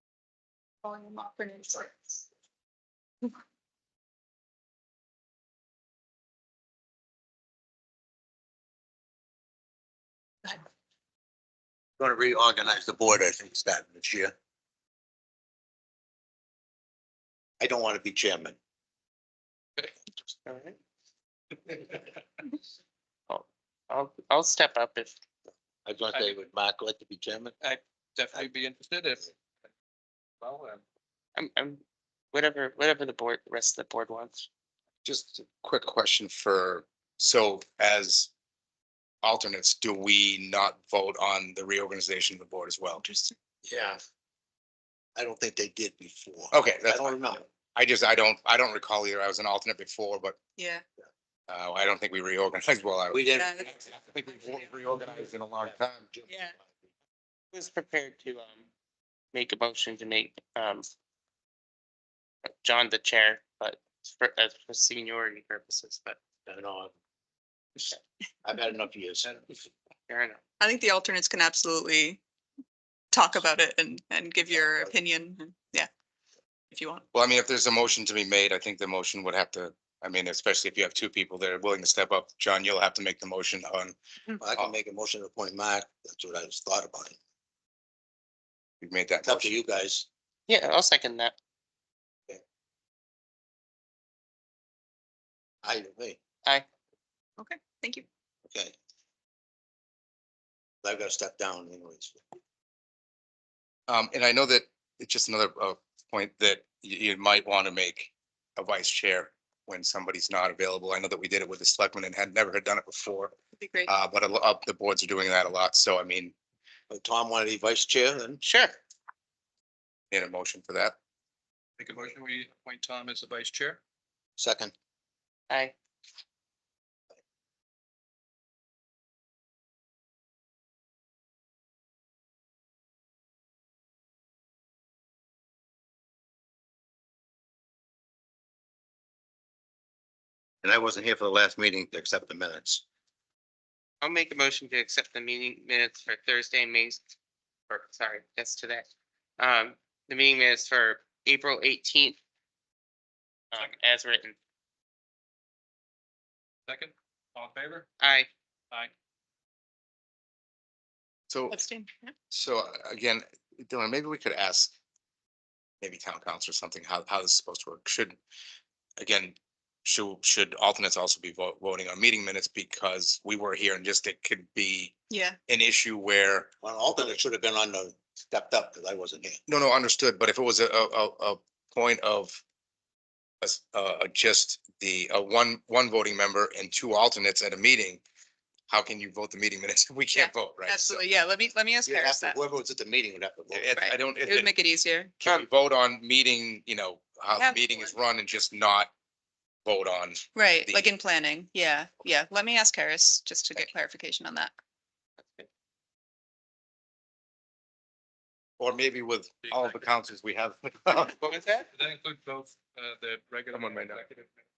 volume up and insurance. Going to reorganize the board, I think, starting this year. I don't want to be chairman. All right. I'll- I'll, I'll step up if I was going to say, would Mark like to be chairman? definitely be interested if. Well, um, I'm, I'm, whatever, whatever the board, the rest of the board wants. Just a quick question for, so as alternates, do we not vote on the reorganization of the board as well? Interesting. Yeah. I don't think they did before. Okay, I that's, don't remember. I just, I don't, I don't recall either. I was an alternate before, but Yeah, uh, I don't think we reorganized well. I We didn't. yeah, I think we've reorganized in a long time. yeah. Who's prepared to, um, make a motion to make, um, John the chair, but for, uh, for seniority purposes, but I know. I've had enough years. fair enough. I think the alternates can absolutely talk about it and, and give your opinion. and- Yeah. If you want. Well, I mean, if there's a motion to be made, I think the motion would have to, I mean, especially if you have two people that are willing to step up. John, you'll have to make the motion on, I can make a motion to appoint Mark. That's what I just thought about. it. you've made that It's up to motion. you guys. Yeah, I'll second that. I, me, Thank you. okay. I've got to step down anyways. Um, and I know that it's just another, uh, point that you, you might want to make a vice chair when somebody's not available. I know that we did it with the selectmen and had never had done it before, It'd be great. uh, but a lot, the boards are doing that a lot. So I mean, But Tom wanted to be vice chair and Sure. in a motion for that. make a motion, we appoint Tom as the vice chair. second. Aye. And I wasn't here for the last meeting to accept the minutes. I'll make a motion to accept the meeting minutes for Thursday, May, or sorry, that's today. Um, the meeting minutes for April eighteenth. Um, as written. Second, all in favor? Aye. Aye. So, Abstain. Yeah. so uh, again, Dylan, maybe we could ask maybe town council or something, how, how this is supposed to work. Should, again, should, should alternates also be vo- voting on meeting minutes because we were here and just it could be Yeah. an issue where Well, alternate should have been on the, stepped up because I wasn't here. No, no, understood, but if it was a, a, a, a point of a s- uh, just the, uh, one, one voting member and two alternates at a meeting, how can you vote the meeting minutes? We can't vote, right? So, Absolutely. Yeah. Let me, let me ask You'd have Paris to- that. Whoever was at the meeting would have to vote. it- I don't, It would it- make it easier. can we vote on meeting, you know, how the Have meeting is run and just not vote on, Right. the- Like in planning. Yeah. Yeah. Let me ask Harris just to get clarification on that. or maybe with all of the councils we have. What was that? Does that include both, uh, the regular? Someone might know. executive?